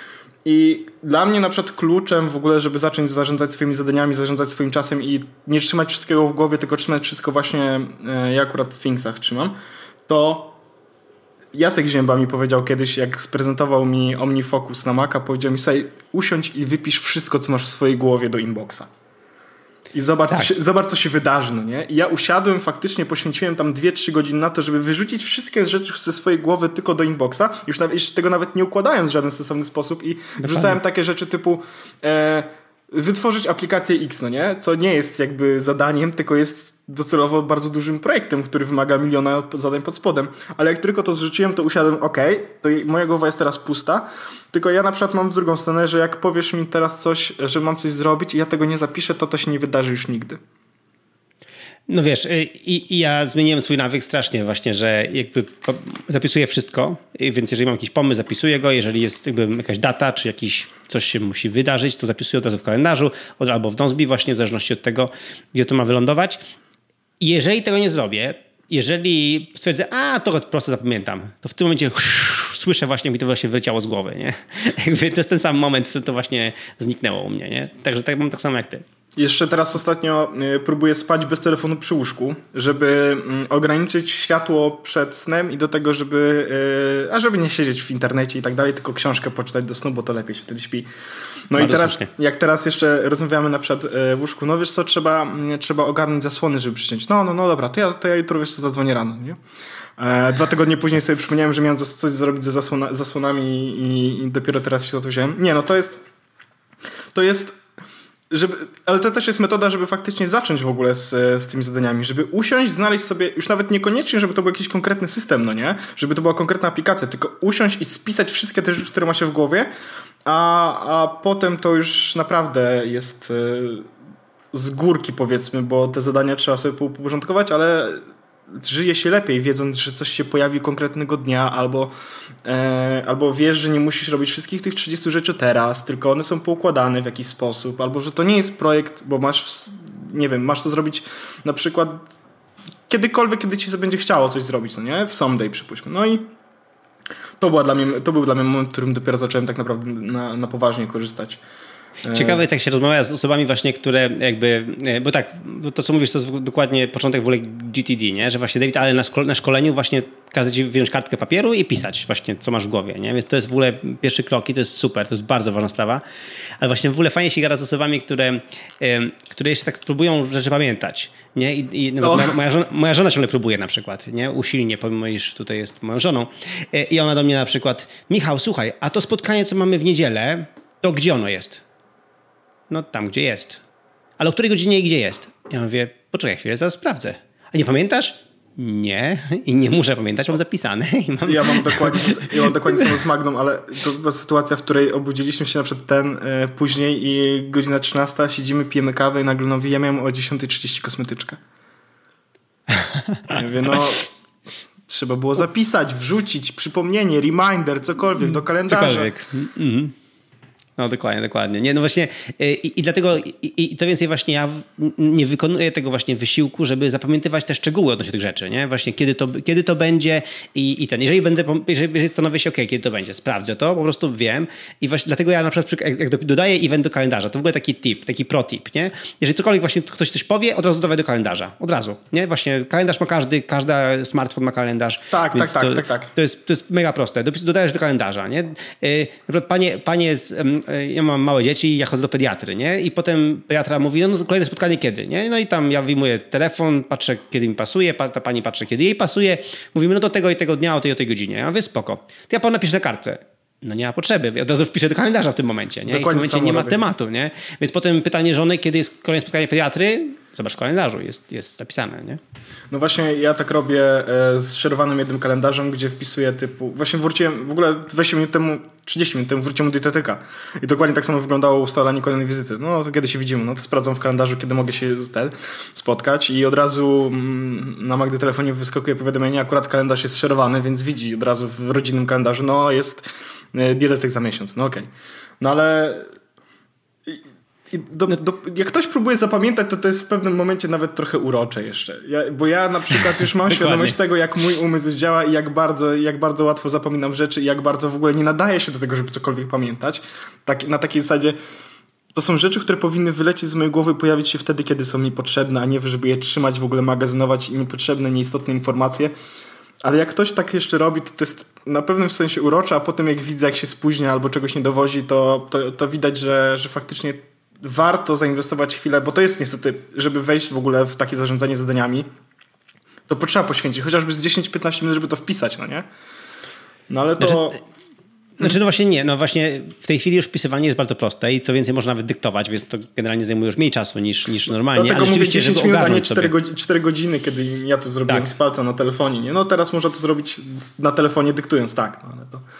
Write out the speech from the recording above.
I dla mnie na przykład kluczem w ogóle, żeby zacząć zarządzać swoimi zadaniami, zarządzać swoim czasem i nie trzymać wszystkiego w głowie, tylko trzymać wszystko właśnie, e, ja akurat w Thingsach trzymam, to Jacek Zięba mi powiedział kiedyś, jak sprezentował mi OmniFocus na Maca, powiedział mi sobie, usiądź i wypisz wszystko, co masz w swojej głowie do inboxa. I zobacz, tak. co się, zobacz, co się wydarzy, no nie? I ja usiadłem, faktycznie poświęciłem tam 2-3 godziny na to, żeby wyrzucić wszystkie rzeczy ze swojej głowy tylko do inboxa, już, nawet, już tego nawet nie układając w żaden stosowny sposób i wrzucałem takie rzeczy typu e, wytworzyć aplikację X, no nie? Co nie jest jakby zadaniem, tylko jest docelowo bardzo dużym projektem, który wymaga miliona zadań pod spodem. Ale jak tylko to zrzuciłem, to usiadłem, ok, to moja głowa jest teraz pusta, tylko ja na przykład mam drugą stronę, że jak powiesz mi teraz coś, że mam coś zrobić i ja tego nie zapiszę, to to się nie wydarzy już nigdy. No wiesz, y, i, i, ja zmieniłem swój nawyk strasznie właśnie, że jakby zapisuję wszystko, więc jeżeli mam jakiś pomysł, zapisuję go, jeżeli jest jakby jakaś data, czy jakiś coś się musi wydarzyć, to zapisuję od razu w kalendarzu albo w Nozbi właśnie, w zależności od tego, gdzie to ma wylądować. Jeżeli tego nie zrobię, jeżeli stwierdzę, a to po prostu zapamiętam, to w tym momencie słyszę właśnie, mi to właśnie wyleciało z głowy, nie? Jakby to jest ten sam moment, to właśnie zniknęło u mnie, nie? Także tak mam tak samo jak ty. Jeszcze teraz ostatnio y, próbuję spać bez telefonu przy łóżku, żeby mm, ograniczyć światło przed snem i do tego, żeby, y, a żeby nie siedzieć w internecie i tak dalej, tylko książkę poczytać do snu, bo to lepiej się wtedy śpi. No Bardzo i teraz, słusznie. jak teraz jeszcze rozmawiamy na przykład y, w łóżku, no wiesz co, trzeba, mm, trzeba ogarnąć zasłony, żeby przyciąć. No, no, no dobra, to ja, to ja jutro wiesz co, zadzwonię rano, nie? E, dwa tygodnie później sobie przypomniałem, że miałem coś zrobić ze zasłona, zasłonami i, i dopiero teraz się to wziąłem. Nie, no to jest to jest żeby, ale to też jest metoda, żeby faktycznie zacząć w ogóle z, z tymi zadaniami, żeby usiąść, znaleźć sobie, już nawet niekoniecznie, żeby to był jakiś konkretny system, no nie? Żeby to była konkretna aplikacja, tylko usiąść i spisać wszystkie te rzeczy, które ma się w głowie, a, a potem to już naprawdę jest e, z górki powiedzmy, bo te zadania trzeba sobie uporządkować, ale żyje się lepiej, wiedząc, że coś się pojawi konkretnego dnia, albo, e, albo wiesz, że nie musisz robić wszystkich tych 30 rzeczy teraz, tylko one są poukładane w jakiś sposób, albo że to nie jest projekt, bo masz, nie wiem, masz to zrobić na przykład kiedykolwiek, kiedy ci będzie chciało coś zrobić, no nie? W someday przypuśćmy. No i to, była dla mnie, to był dla mnie moment, w którym dopiero zacząłem tak naprawdę na, na poważnie korzystać Ciekawe jest, jak się rozmawia z osobami właśnie, które jakby, e, bo tak, to co mówisz, to jest dokładnie początek w ogóle GTD, nie? że właśnie David ale na, na szkoleniu właśnie każe ci wziąć kartkę papieru i pisać właśnie, co masz w głowie, nie? Więc to jest w ogóle pierwszy krok i to jest super, to jest bardzo ważna sprawa. Ale właśnie w ogóle fajnie się gada z osobami, które, które jeszcze tak próbują rzeczy pamiętać, nie? I, i no, moja, moja, żona, moja żona ciągle próbuje na przykład, nie? Usilnie, pomimo iż tutaj jest moją żoną. E, I ona do mnie na przykład, Michał, słuchaj, a to spotkanie, co mamy w niedzielę, to gdzie ono jest? No tam, gdzie jest. Ale o której godzinie i gdzie jest? Ja mówię, poczekaj chwilę, zaraz sprawdzę. A nie pamiętasz? Nie, i nie muszę pamiętać, mam zapisane. Mam... Ja mam dokładnie, ja mam dokładnie samo z Magną, ale to była sytuacja, w której obudziliśmy się na przykład ten e, później i godzina 13, siedzimy, pijemy kawę i nagle no ja miałem o 10.30 kosmetyczkę. Ja mówię, no trzeba było zapisać, wrzucić, przypomnienie, reminder, cokolwiek do kalendarza. Cokolwiek. -hmm. No dokładnie, dokładnie. Nie, no właśnie y, i, i dlatego i, i to więcej właśnie ja nie wykonuję tego właśnie wysiłku, żeby zapamiętywać te szczegóły odnośnie tych rzeczy, nie? Właśnie kiedy to, kiedy to będzie i, i ten. Jeżeli będę, jeżeli, jeżeli stanowię się, ok, kiedy to będzie, sprawdzę to, po prostu wiem i właśnie dlatego ja na przykład jak dodaję event do kalendarza, to w ogóle taki tip, taki pro tip, nie? Jeżeli cokolwiek właśnie ktoś coś powie, od razu dodawaj do kalendarza. Od razu, nie? Właśnie kalendarz ma każdy, każda smartfon ma kalendarz. Tak, tak, tak, to, tak, tak. To jest, to jest mega proste. Dodajesz do kalendarza, nie? Yy, na przykład panie, panie z ja mam małe dzieci i ja chodzę do pediatry, nie? I potem pediatra mówi, no, no kolejne spotkanie kiedy, nie? No i tam ja wyjmuję telefon, patrzę kiedy mi pasuje, ta pani patrzy kiedy jej pasuje. Mówimy, no do tego i tego dnia, o tej o tej godzinie. Ja mówię, spoko. To ja pan napiszę na kartce. No nie ma potrzeby. Ja od razu wpiszę do kalendarza w tym momencie, nie? I w tym momencie nie ma robię. tematu, nie? Więc potem pytanie żony, kiedy jest kolejne spotkanie pediatry, zobacz w kalendarzu, jest, jest zapisane, nie? No właśnie ja tak robię e, z szerowanym jednym kalendarzem, gdzie wpisuję typu... Właśnie wróciłem, w ogóle 20 minut temu, 30 minut temu wróciłem do dietetyka. I dokładnie tak samo wyglądało ustalanie kolejnej wizyty. No to kiedy się widzimy? No to sprawdzam w kalendarzu, kiedy mogę się ten, spotkać i od razu mm, na Magdy telefonie wyskakuje powiadomienie, akurat kalendarz jest szerowany, więc widzi od razu w rodzinnym kalendarzu, no jest e, dietetyk za miesiąc, no okej. Okay. No ale do, do, jak ktoś próbuje zapamiętać, to to jest w pewnym momencie nawet trochę urocze jeszcze. Ja, bo ja na przykład już mam świadomość tego, jak mój umysł działa i jak bardzo, jak bardzo łatwo zapominam rzeczy i jak bardzo w ogóle nie nadaje się do tego, żeby cokolwiek pamiętać. Tak, na takiej zasadzie to są rzeczy, które powinny wylecieć z mojej głowy i pojawić się wtedy, kiedy są mi potrzebne, a nie żeby je trzymać, w ogóle magazynować i niepotrzebne, nieistotne informacje. Ale jak ktoś tak jeszcze robi, to to jest na pewnym sensie urocze, a potem jak widzę, jak się spóźnia albo czegoś nie dowozi, to, to, to widać, że, że faktycznie warto zainwestować chwilę, bo to jest niestety, żeby wejść w ogóle w takie zarządzanie zadaniami, to potrzeba poświęcić chociażby z 10-15 minut, żeby to wpisać, no nie? No ale to... Znaczy, znaczy, no właśnie nie, no właśnie w tej chwili już wpisywanie jest bardzo proste i co więcej można nawet dyktować, więc to generalnie zajmuje już mniej czasu niż, niż normalnie. Dlatego ale mówię 10 minut, a nie 4, godziny, 4 godziny, kiedy ja to zrobiłem tak. z palca na telefonie. Nie? No teraz można to zrobić na telefonie dyktując, tak. No, ale to...